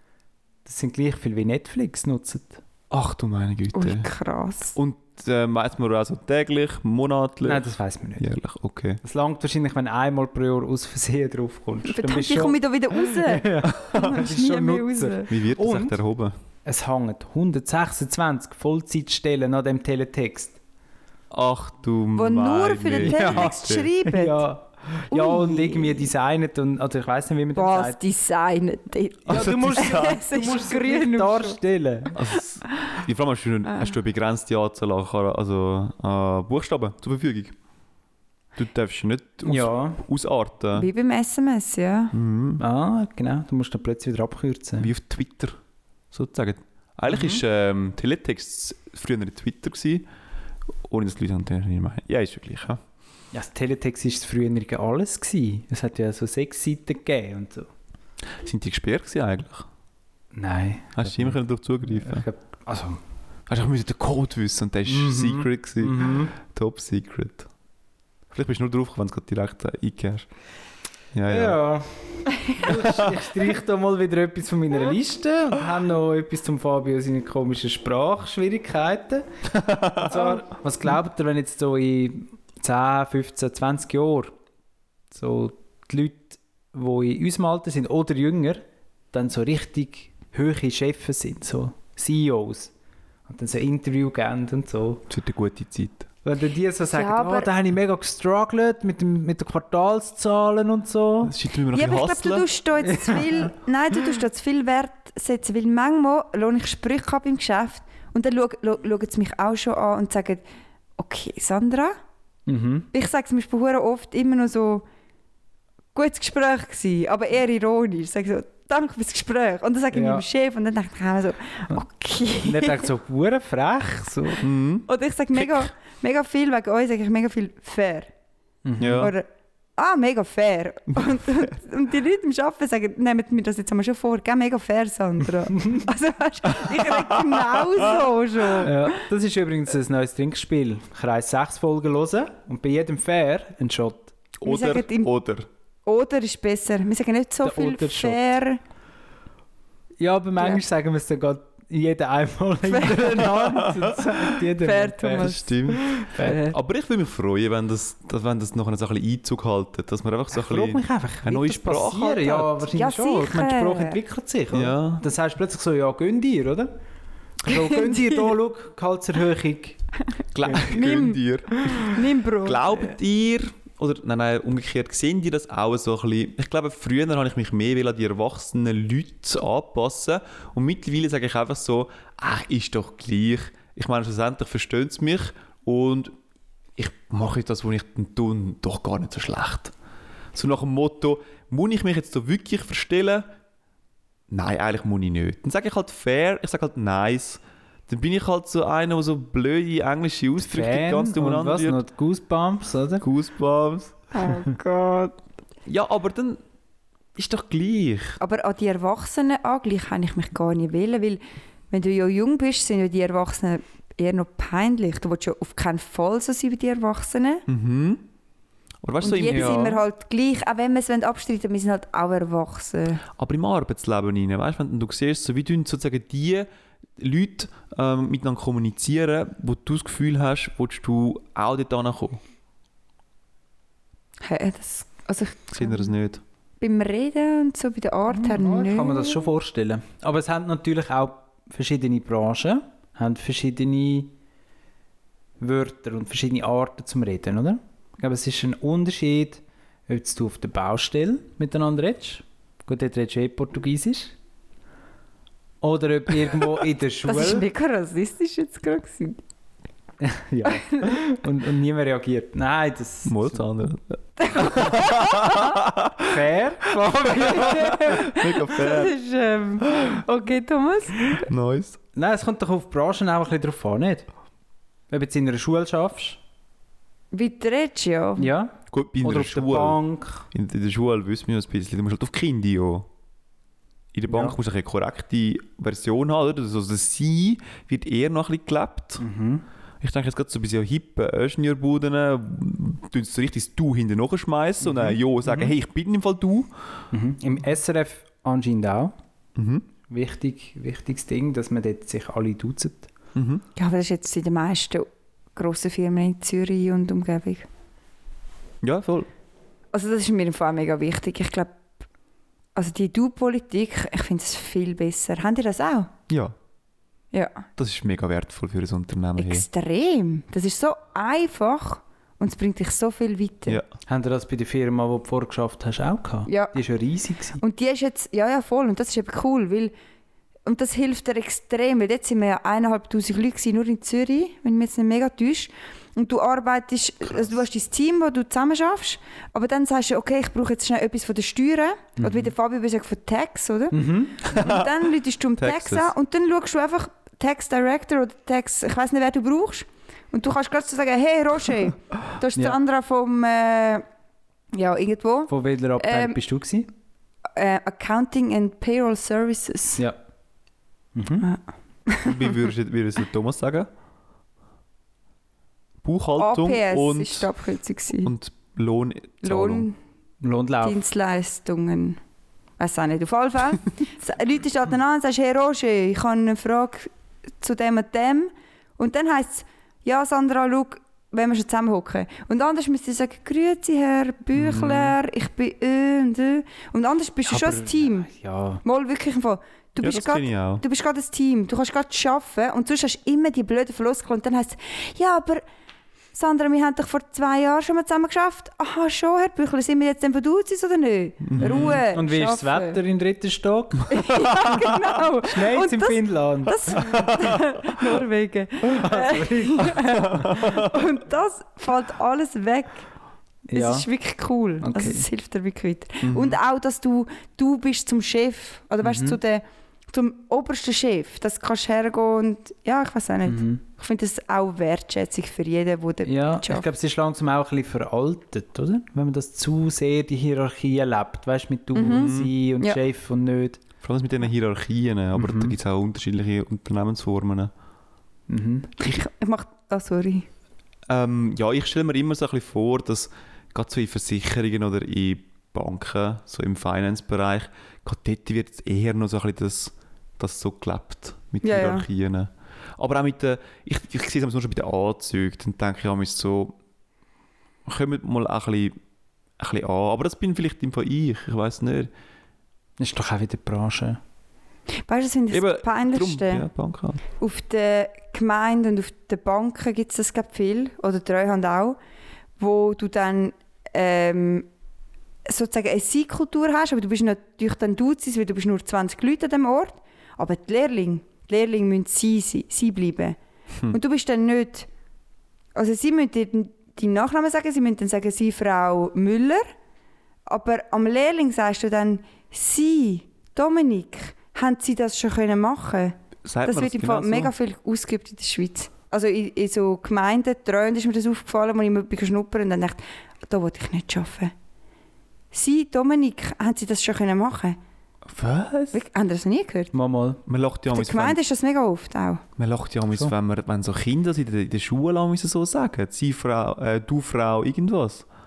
Das sind gleich viel wie Netflix nutzen. Ach du meine Güte. ui, krass. Und äh, meist man also täglich, monatlich? Nein, das weiß man nicht. Jährlich, okay. Es langt wahrscheinlich, wenn du einmal pro Jahr aus Versehen drauf kommst. Verdammt, ich komme da wieder raus. dann Ich bist nie schon mehr Nutzer. raus. Wie wird das Und? echt erhoben? Es hängen 126 Vollzeitstellen an dem Teletext. Ach du Wo nur für den Ja. Teletext schreiben. Ja. ja, und Ui. irgendwie designet und also ich weiß nicht, wie man das Was sagt. designen dort? Ja, du musst, Es du ist musst grün grün und darstellen. Also, es- die Frage hast du, Ah. eine- hast du eine begrenzte Anzahl an Chara- also, an Buchstaben zur Verfügung? Du darfst nicht aus, Ja, ausarten. Wie beim SMS, ja. Mhm. ah, genau. Du musst dann plötzlich wieder abkürzen. Wie auf Twitter, sozusagen. Mhm. Eigentlich ist ähm, Teletext früher Twitter gewesen, ohne dass die Leute an den nicht meinen. Ja, ist ja gleich. Ja. Ja, das Teletext war früher alles. Gewesen. Es hat ja so sechs Seiten gegeben und so. Sind die gesperrt gewesen eigentlich? Nein. Hast du immer können durch zugreifen? Ich glaub, also, Hast du auch den Code wissen und der ist Mhm. secret gewesen. mhm. Top Secret. Vielleicht bist du nur drauf, wenn du es direkt äh, eingehst. Ja, ja. Ja. ich streiche da mal wieder etwas von meiner Liste und habe noch etwas zum Fabio seine komischen Sprachschwierigkeiten. Und zwar, was glaubt ihr, wenn jetzt so in 10, 15, 20 Jahren so die Leute, die in unserem Alter sind oder jünger, dann so richtig hohe Chefs sind, so CEOs. Und dann so Interview geben und so. Es wird eine gute Zeit. Wenn dann die so sagen, aber- oh, da habe ich mega gestruggelt mit, dem, mit den Quartalszahlen und so. Es scheint mir noch Ja, ein aber ich glaube, bisschen du hasseln. tust da jetzt zu viel. Nein, du tust da zu viel Wert setzen, weil manchmal lohne ich Sprüche ab im Geschäft und dann schau- schau- schauen sie mich auch schon an und sagen, okay, Sandra. Mhm. Ich sage zum Beispiel hure oft immer noch so, gutes Gespräch gewesen, aber eher ironisch. Ich sage so, danke fürs Gespräch. Und dann sage ich Ja. Ne? meinem Chef und dann denke ich mir so, Und okay. er denkt so, pure frech. So. Mhm. Oder ich sage mega, mega viel, wegen euch sage ich mega viel fair. Ja. Oder, ah, mega fair. Und, und, und die Leute im Arbeiten sagen, nehmt mir das jetzt einmal schon vor, gell, mega fair, Sandra. also weißt, du, ich rede genau so schon. Ja, äh, das ist übrigens ein neues Trinkspiel. Kreis 6 Folgen hören und bei jedem Fair ein Shot. Wir Oder, sagen im- oder. Oder ist besser. Wir sagen nicht so Der viel Unterschot. fair. Ja, aber manchmal Ja. sagen wir es dann gerade jeder einmal hintereinander. und sagt jeder Fair, mal Thomas. Das stimmt. Äh, Fair. Aber ich würde mich freuen, wenn das, dass- wenn das nachher so ein bisschen Einzug hält, dass man einfach so Ich ein frage bisschen... mich einfach, eine wird neue das Sprache passieren? halt Ja, hat. wahrscheinlich Ja, schon. Ich meine, die sicher. Sprache entwickelt sich. Oder? Ja. Dann sagst du plötzlich so, ja, gönn dir, oder? So, gönn dir, da, schau, Gehaltserhöhung. Gla Nimm. Gönnt ihr. Nimm Brot. Glaubt ihr, oder nein, nein, umgekehrt, seht ihr das auch so ein bisschen? Ich glaube, früher habe ich mich mehr will an die erwachsenen Leute anpassen und mittlerweile sage ich einfach so, ach, ist doch gleich. Ich meine, schlussendlich verstehen sie mich und ich mache das, was ich dann tue, doch gar nicht so schlecht. So nach dem Motto, muss ich mich jetzt so wirklich verstellen? Nein, eigentlich muss ich nicht. Dann sage ich halt fair, ich sage halt nice. Dann bin ich halt so einer, der so blöde englische Ausdrücke Fan ganz und durcheinander was wirft. noch, die Goosebumps, oder? Goosebumps. Oh Gott. Ja, aber dann ist doch gleich. Aber an die Erwachsenen angleich kann ich mich gar nicht wählen, weil wenn du ja jung bist, sind ja die Erwachsenen eher noch peinlich. Du willst ja auf keinen Fall so sein wie die Erwachsenen. Mhm. Aber weißt du, Und so im, jetzt sind wir ja, halt gleich, auch wenn wir es wollen abstreiten wir sind halt auch erwachsen. aber im Arbeitsleben rein, weißt du, wenn du siehst, so wie tun sozusagen die Leute ähm, miteinander kommunizieren, wo du das Gefühl hast, willst du auch dort hinkommen. Hä, das, also ich, Seht ihr das nicht? beim Reden und so bei der Art her Ja, Ich nicht. kann mir das schon vorstellen. Aber es haben natürlich auch verschiedene Branchen, haben verschiedene Wörter und verschiedene Arten zum Reden, oder? Ich glaube, es ist ein Unterschied, ob jetzt du auf der Baustelle miteinander redest. Gut, dort redest du eh Portugiesisch. Oder ob irgendwo in der Schule. das war mega rassistisch jetzt gerade. gewesen. ja. und, und niemand reagiert. Nein, das ist Mal das andere. fair. Mega Das fair. ist, ähm, okay, Thomas. nice. Nein, es kommt doch auf die Branchen auch ein bisschen drauf an, nicht? Wenn du jetzt in einer Schule schaffst, Wie du redest, ja. ja. Gut, in der Oder auf der Schule. Bank. In, in der Schule wissen wir noch ein bisschen, du musst halt auf die Kinder ja. In der Bank Ja. musst du eine korrekte Version haben, oder? Also das Sein wird eher noch ein bisschen gelebt. Mhm. Ich denke jetzt gerade so bei so hippen Ingenieurbuden, äh, tun sie so richtig das «Du» hinten nachschmeißen und dann Mhm. «Jo» sagen «Hey, ich bin im Fall «Du». Im SRF anscheinend auch. Mhm. Wichtig, wichtiges Ding, dass man dort sich alle duzen. Mhm. Ja, aber das ist jetzt in den meisten grossen Firmen in Zürich und Umgebung. Ja, voll. Also das ist mir im Fall auch mega wichtig. Ich glaube, also die Du-Politik, ich finde es viel besser. Habt ihr das auch? Ja, Ja. das ist mega wertvoll für ein Unternehmen. Hey. Extrem. Das ist so einfach und es bringt dich so viel weiter. Ja. Habt ihr das bei der Firma, die du vorgeschafft hast, auch gehabt? Ja. Die war ja riesig. gewesen. Und die ist jetzt, ja, ja, voll. Und das ist eben cool, weil, und das hilft dir extrem, weil jetzt sind wir ja eineinhalbtausend Leute gewesen, nur in Zürich, wenn wir jetzt nicht mega täuscht. Und du arbeitest, also du hast dein Team, wo du zusammen schaffst, aber dann sagst du, okay, ich brauche jetzt schnell etwas von den Steuern, oder wie der Fabio immer sagt, von Tax, oder? Und dann läutest du um Tax Taxes. an und dann schaust du einfach Tax Director oder Tax, ich weiß nicht, wer du brauchst. Und du kannst gerade so sagen, hey Roger, da ist Ja. Sandra vom, äh, ja, irgendwo, Von welcher Abteilung Ähm, bist du? Gewesen? äh, Accounting and Payroll Services. Ja. Mhm. Und Wie würdest du würdest du Thomas sagen? Buchhaltung APS ist die und, Abkürzung. gewesen. und Lohnzahlung. Lohnlauf. Lohndienstleistungen. Weiß auch nicht, auf alle Fälle. sa- Leute stehen dann an und sagen, hey Roger, ich habe eine Frage zu dem und dem. Und dann heisst es, ja Sandra, schau, wenn wir schon zusammenhocken. Und anders müsst ihr sagen, grüezi Herr Mhm. Büchler, ich bin ö und ö. Und anders bist du schon ein Team. Ja. Mal wirklich im Fall. Du Ja, bist das kenne ich auch. gerade, du bist gerade ein Team. Du kannst gerade arbeiten und sonst hast du immer die blöden Floskeln und dann heisst es, ja, aber Sandra, wir haben doch vor zwei Jahren schon mal zusammen geschafft. Aha, schon, Herr Büchler, sind wir jetzt denn Verduzis oder nicht? Ruhe. Und wie ist das arbeiten. Wetter im dritten Stock? ja, genau. Nein, Und im das- Finnland. Das Norwegen. Also, und das fällt alles weg. Es Ja. ist wirklich cool. Okay. Mhm. Also es hilft dir wirklich weiter. Und auch, dass du du bist zum Chef oder weißt du, zu der zum obersten Chef, das kannst du hergehen und ja, ich weiß auch nicht. Mhm. Ich finde das auch Wertschätzung für jeden, der den Ja, Job ich glaube, es ist langsam auch ein bisschen veraltet, oder? Wenn man das zu sehr die Hierarchie erlebt, weißt du, mit du und sie und Mhm. Ja. Chef und nicht. Vor allem mit diesen Hierarchien, aber Mhm. da gibt es auch unterschiedliche Unternehmensformen. Mhm. Ich, ich mache. Ah, sorry. Ähm, ja, ich stelle mir immer so ein bisschen vor, dass gerade so in Versicherungen oder in Banken, so im Finance-Bereich, gerade dort wird es eher noch so ein bisschen das, das so gelebt mit Ja, ja. Hierarchien. Aber auch mit den, ich, ich sehe es nur schon bei den Anzügen, dann denke ich manchmal so, kommt mal ein bisschen, ein bisschen an. Aber das bin vielleicht im Fall ich, ich weiß nicht. Das ist doch auch wieder die Branche. Weißt du, das finde ich das Eben, Peinlichste. Drum, ja, Bank halt. Auf den Gemeinden und auf den Banken gibt es das glaub, viel, oder die Treuhand auch, wo du dann ähm, sozusagen eine Seinkultur hast, aber du bist natürlich dann Duzis, weil du bist nur 20 Leute an dem Ort, aber die Lehrlinge, die Lehrlinge müssen sie, sein, sie bleiben. Und du bist dann nicht, also sie müssen dir den- deinen Nachnamen sagen, sie müssen dann sagen, sie Frau Müller, aber am Lehrling sagst du dann, sie, Dominik, haben sie das schon können machen Sagt das man wird im Fall genau so? mega viel ausgeübt in der Schweiz. Also in, in so Gemeinden, Träumen ist mir das aufgefallen, wo ich mal bin schnuppern und dann dachte, da wollte ich nicht arbeiten. Sie, Dominik, haben Sie das schon können machen Was? können? Haben Sie das noch nie gehört? Mal, mal. Man lacht ja In der manchmal, wenn- Gemeinde ist das mega oft auch. Man lacht ja manchmal, Schon. wenn, man, wenn so Kinder sind, in der- in der Schule manchmal so sagen. Sie, Frau, äh, du, Frau, irgendwas.